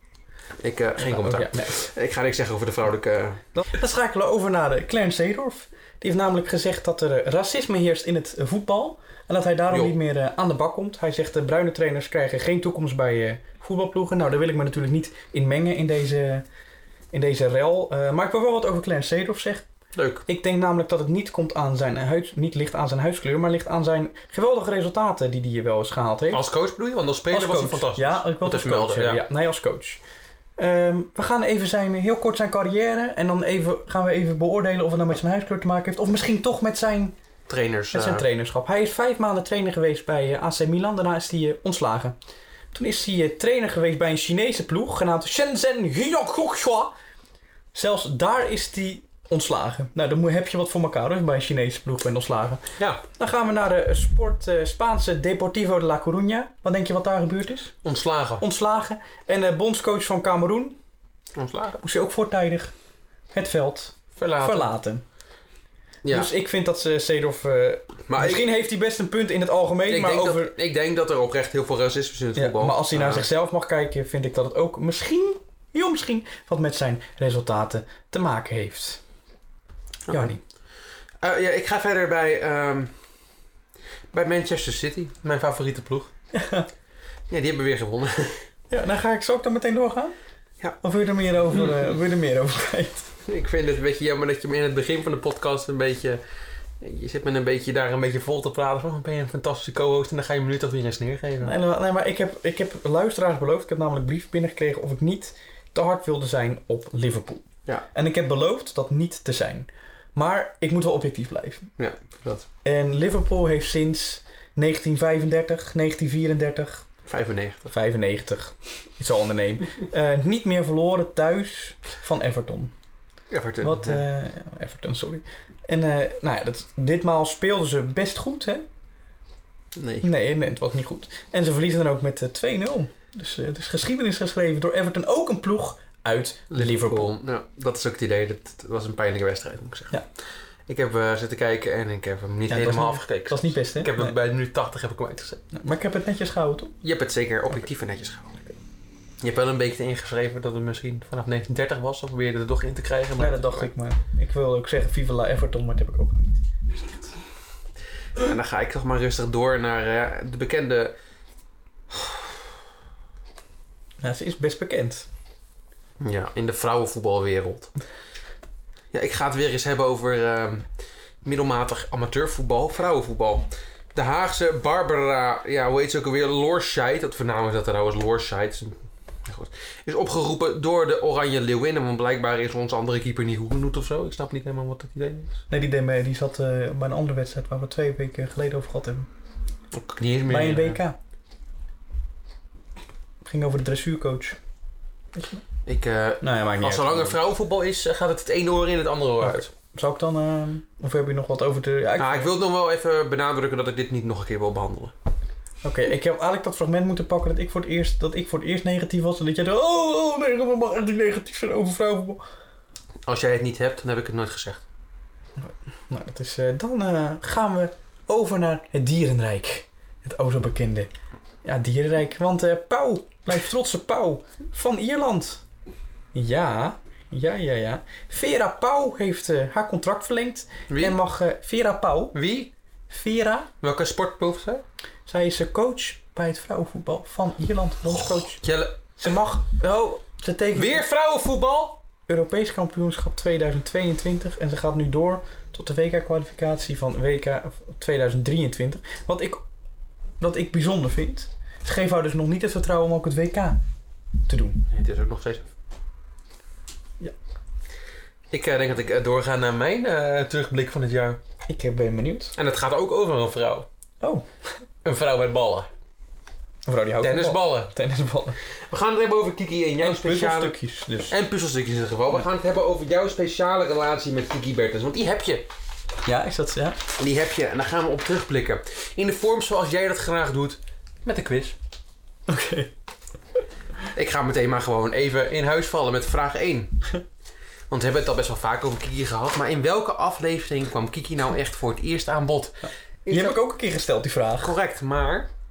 Ik, eh, geen Ja, commentaar. ook, ja, nee. Ik ga niks zeggen over de vrouwelijke. Dan, dan schakelen we over naar de Clarence Seedorf. Die heeft namelijk gezegd dat er eh, racisme heerst in het eh, voetbal. En dat hij daarom Jo. niet meer eh, aan de bak komt. Hij zegt de bruine trainers krijgen geen toekomst bij eh, voetbalploegen. Nou, daar wil ik me natuurlijk niet in mengen in deze, in deze rel. Eh, maar ik wil wel wat over Clarence Seedorf zeggen. Leuk. Ik denk namelijk dat het niet, komt aan zijn huid, niet ligt aan zijn huidskleur, maar ligt aan zijn geweldige resultaten die hij hier wel eens gehaald heeft. Als coach bedoel je? Want als speler was hij coach. fantastisch. Ja, ik wil Moet het als even coach melden, zeggen, ja. ja. Nee, als coach. Ehm, we gaan even zijn, heel kort zijn carrière en dan even, gaan we even beoordelen of het nou met zijn huidskleur te maken heeft. Of misschien toch met zijn, Trainers. met zijn eh, trainerschap. Hij is vijf maanden trainer geweest bij eh, AC Milan, daarna is hij eh, ontslagen. Toen is hij eh, trainer geweest bij een Chinese ploeg genaamd Shenzhen Hyokoshua. Zelfs daar is hij ontslagen. Nou, dan moet- heb je wat voor elkaar dus bij een Chinese ploeg bent ontslagen. ja, Dan gaan we naar de sport, eh, Spaanse Deportivo de La Coruña. Wat denk je wat daar gebeurd is? ontslagen. ontslagen. En de bondscoach van Cameroen Ontslagen. moest hij ook voortijdig het veld Verlaten. verlaten. Ja. Dus ik vind dat ze Seedorf... eh, maar misschien ik, heeft hij best een punt in het algemeen, ik, maar denk over... dat, ik denk dat er oprecht heel veel racisme is in het Ja, voetbal. maar als hij nou naar Eh, zichzelf mag kijken, vind ik dat het ook misschien, heel misschien, wat met zijn resultaten te maken heeft. Ja, niet. eh, ja, ik ga verder bij. ehm, bij Manchester City, mijn favoriete ploeg. ja, die hebben weer gewonnen. Ja, dan ga ik zo ook dan meteen doorgaan. Ja. Of wil je er meer over, eh, wil je er meer over kwijt? Ik vind het een beetje jammer dat je me in het begin van de podcast een beetje. Je zit me een beetje daar een beetje vol te praten van. "Oh, Ben je een fantastische co-host en dan ga je me nu toch weer eens neergeven. Nee, eh, nee, nee, maar ik heb, ik heb luisteraars beloofd. Ik heb namelijk brief binnengekregen of ik niet te hard wilde zijn op Liverpool. Ja. En ik heb beloofd dat niet te zijn. Maar ik moet wel objectief blijven. Ja, dat. En Liverpool heeft sinds 1935, 1934, 95. 95, iets al in de name, eh, niet meer verloren thuis van Everton. Everton. Wat, ja. eh, Everton, sorry. En eh, nou ja, dat, ditmaal speelden ze best goed, hè? Nee. Nee, nee, het was niet goed. En ze verliezen dan ook met eh, 2-0. Dus eh, het is geschiedenis geschreven door Everton, ook een ploeg uit Liverpool. Liverpool. Nou, dat is ook het idee. Dat, dat was een pijnlijke wedstrijd, moet ik zeggen. Ja. Ik heb eh, zitten kijken en ik heb hem niet Ja, dat helemaal was niet- afgekeken. Dat was niet best, hè? Ik heb hem Nee. bij minuut 80 heb ik hem uitgezet. Maar ik heb het netjes gehouden, toch? Je hebt het zeker objectief en netjes gehouden. Je hebt wel een beetje ingeschreven dat het misschien vanaf 1930 was. Of probeerde er toch in te krijgen. Maar Ja, dat dacht ik, maar ik wil ook zeggen Viva la Everton, maar dat heb ik ook niet. En dan ga ik toch maar rustig door naar eh, de bekende... Ja, ze is best bekend. Ja, in de vrouwenvoetbalwereld. Ja, ik ga het weer eens hebben over eh, middelmatig amateurvoetbal, vrouwenvoetbal. De Haagse Barbara, ja, hoe heet ze ook alweer? Lorscheid, dat vernaam is dat trouwens, Lorscheid. is een- ja, goed. Is opgeroepen door de Oranje Leeuwinnen, want blijkbaar is onze andere keeper niet goed genoeg of zo. Ik snap niet helemaal wat het idee is. Nee, die deed mee. Die zat eh, bij een andere wedstrijd waar we twee weken geleden over gehad hebben. Ik kan niet eens meer Bij een WK. herinneren. Het ging over de dressuurcoach. Nou Ik, eh, maakt niet als er uit. langer vrouwenvoetbal is, eh, gaat het het ene oor in het andere oor uit. Zou ik dan... eh, of heb je nog wat over de... Ja, ik- Ah, ik wil nog wel even benadrukken dat ik dit niet nog een keer wil behandelen. Oké, ik heb eigenlijk dat fragment moeten pakken dat ik voor het eerst, dat ik voor het eerst negatief was. En dat jij dacht, oh, oh nee, we mag echt niet negatief zijn over vrouwenvoetbal. Als jij het niet hebt, dan heb ik het nooit gezegd. Nou, dat is, eh, dan eh, gaan we over naar het dierenrijk. Het oude bekende. Ja, dierenrijk. Want eh Pauw, blijft trotse Pauw van Ierland. Ja, ja, ja, ja. Vera Pauw heeft eh, haar contract verlengd. En mag eh, Vera Pauw... Wie? Vera. Welke sportproef zij? Zij is eh, coach bij het vrouwenvoetbal van Ierland. Bondscoach. Jelle. Ze mag... Oh, ze tekent... Weer vrouwenvoetbal? Europees kampioenschap 2022. En ze gaat nu door tot de WK-kwalificatie van WK 2023. Wat ik, wat ik bijzonder vind. Ze geven haar dus nog niet het vertrouwen om ook het WK te doen. Het is ook nog steeds. Ja. Ik eh, denk dat ik eh, doorga naar mijn eh, terugblik van het jaar. Ik eh, ben benieuwd. En het gaat ook over een vrouw. Oh. Een vrouw met ballen. Mevrouw die houdt van Tennisballen. Tennisballen. We gaan het hebben over Kiki en jouw speciale... Puzzelstukjes dus. En puzzelstukjes in dit geval. We gaan het hebben over jouw speciale relatie met Kiki Bertens. Want die heb je. Ja, is dat... Ja. Die heb je. En daar gaan we op terugblikken. In de vorm zoals jij dat graag doet. Met een quiz. Oké. Ik ga meteen maar gewoon even in huis vallen met vraag 1. Want we hebben het al best wel vaak over Kiki gehad. Maar in welke aflevering kwam Kiki nou echt voor het eerst aan bod? Die heb ik ook een keer gesteld, die vraag. Correct, maar